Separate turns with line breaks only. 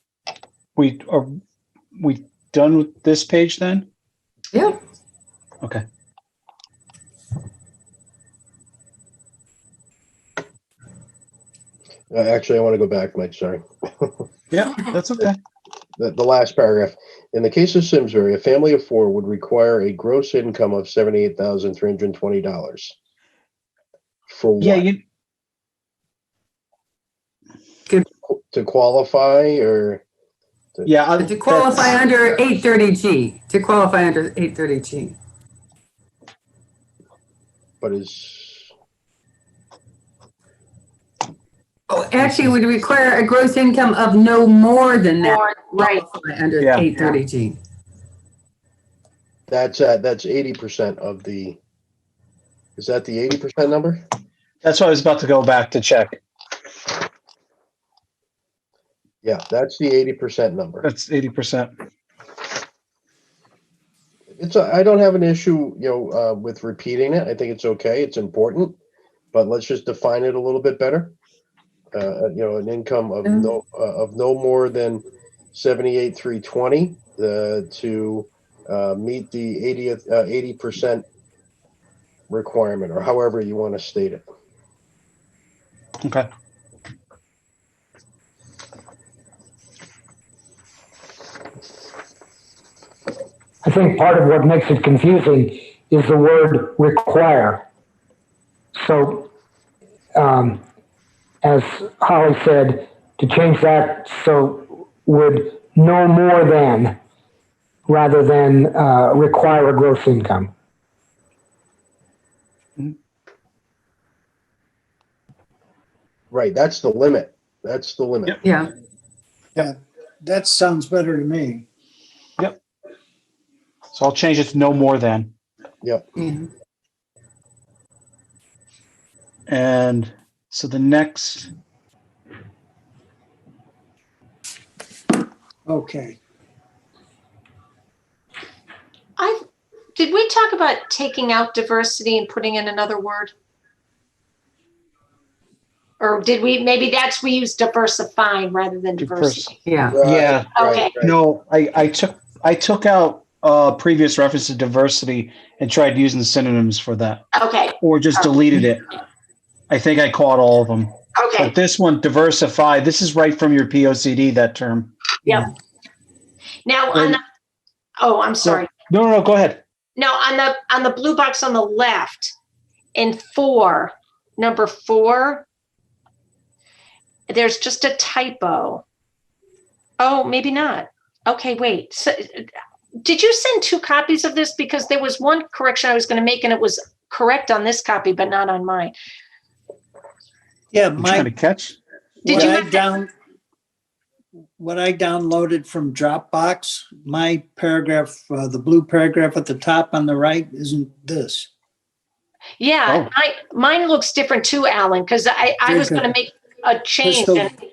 We, are we done with this page then?
Yeah.
Okay.
Uh, Actually, I want to go back, Mike, sorry.
Yeah, that's okay.
The, the last paragraph. In the case of Simsbury, a family of four would require a gross income of seventy-eight thousand three hundred and twenty dollars. For
Yeah,
what?
you,
To qualify or,
yeah. I-
But To qualify
that's-
under 830G, to qualify under 830G.
but is,
Oh, Actually, it would require a gross income of no more than that.
Or, right,
to qualify Under
Yeah.
830G.
that's, uh, that's eighty percent of the, is that the eighty percent number?
That's why I was about to go back to check.
Yeah, that's the eighty percent number.
That's eighty percent.
It's, a- I don't have an issue, you know, uh, with repeating it. I think it's okay. It's important. But let's just define it a little bit better. Uh, you know, an income of
Mm.
no, uh, of no more than seventy-eight, three twenty, uh, to, uh, meet the eightieth, uh, eighty percent requirement, or however you want to state it.
Okay.
I think part of what makes it confusing is the word require. So, um, as Holly said, to change that so would no more than rather than uh, require a gross income.
Right, that's the limit. That's the limit.
Yeah,
That sounds better to me.
So I'll change it to no more than,
yeah.
and so the next,
Okay.
I, did we talk about taking out diversity and putting in another word? Or did we, maybe that's, we use diversifying rather than diversity.
yeah.
Right,
yeah,
right,
Okay.
right.
no, I, I took, I took out, uh, previous reference to diversity and tried using synonyms for that,
Okay,
or just deleted it. I think I caught all of them,
okay.
but this one, diversify, this is right from your P O C D, that term.
Now, on the, oh, I'm sorry.
No, no, no, go ahead.
Now, on the, on the blue box on the left, in four, number four, there's just a typo. Oh, maybe not. Okay, wait. So, did you send two copies of this? Because there was one correction I was going to make and it was correct on this copy, but not on mine.
Yeah,
I'm trying to
my,
catch.
Did
what
you
I
have that-
down, what I downloaded from Dropbox, my paragraph, uh, the blue paragraph at the top on the right isn't this.
Yeah,
Oh.
I, mine looks different too, Alan, because I, I was going to make a change
the-
and